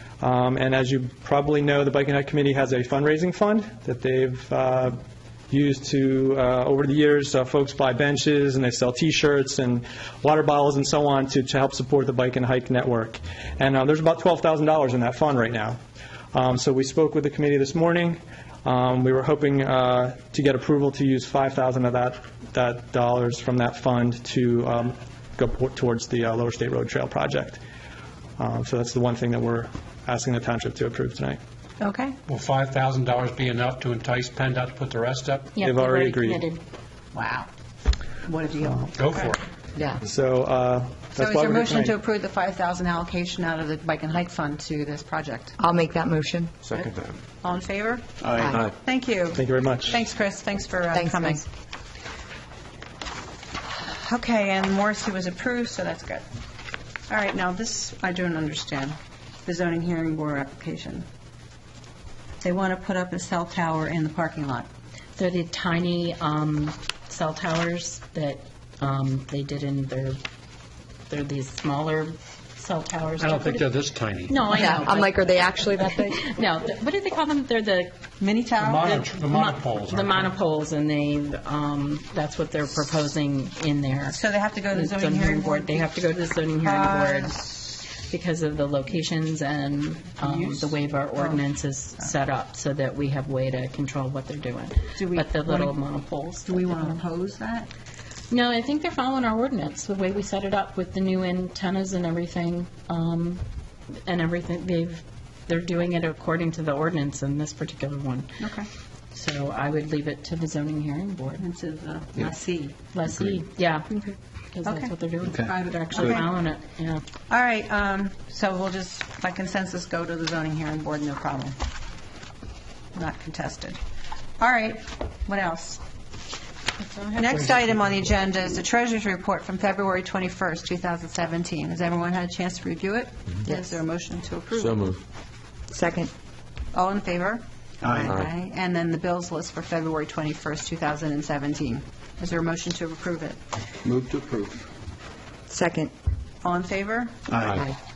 um, and as you probably know, the Bike and Hike Committee has a fundraising fund that they've uh, used to, uh, over the years, uh, folks buy benches and they sell T-shirts and water bottles and so on to to help support the Bike and Hike Network. And uh, there's about $12,000 in that fund right now. Um, So we spoke with the committee this morning. Um, We were hoping uh, to get approval to use 5,000 of that, that dollars from that fund to um, go po- towards the uh, Lower State Road Trail project. Um, So that's the one thing that we're asking the township to approve tonight. Okay. Will $5,000 be enough to entice PennDOT to put the rest up? Yeah, They've they've already agreed. committed. Wow. What a deal. Go for it. Yeah. So So uh, that's is why your we're here motion to tonight. approve the 5,000 allocation out of the Bike and Hike Fund to this project? I'll make that motion. Second that. All in favor? Aye. Thank you. Thank you very much. Thanks, Chris. Thanks for uh, Thanks, coming. guys. Okay, and Morrissey was approved, so that's good. All right, now this, I don't understand, the zoning hearing board application. They want to put up a cell tower in the parking lot. They're the tiny um, cell towers that um, they did in their, they're these smaller cell towers. I don't think they're this tiny. No, I know. Yeah, um, I'm like, are they actually that big? but- No, th- what do they call them? They're the. Mini tower? Mono- The monopoles. The aren't they? monopoles, and they, um, that's what they're proposing in there. So they have to go to the zoning hearing board? They have to go to the zoning hearing board because- because of the locations and um, the way our Oh. ordinance is set up, so that we have way to control what they're doing. Do we But the little wanna- monopoles. Do we want to oppose that? No, I think they're following our ordinance, the way we set it up with the new antennas and everything, um, and everything, they've, they're doing it according to the ordinance in this particular one. Okay. So I would leave it to the zoning hearing board. This is uh, I see. Lessee, yeah, because Okay. that's what they're doing. Okay. They're actually Good. following it, yeah. All right, um, so we'll just, by consensus, go to the zoning hearing board, no problem. Not contested. All right, what else? Next item on the agenda is the treasurer's report from February 21st, 2017. Has everyone had a chance to review it? Is there a motion to approve? So moved. Second? All in favor? Aye. Aye. And then the bills list for February 21st, 2017. Is there a motion to approve it? Move to approve. Second. All in favor? Aye.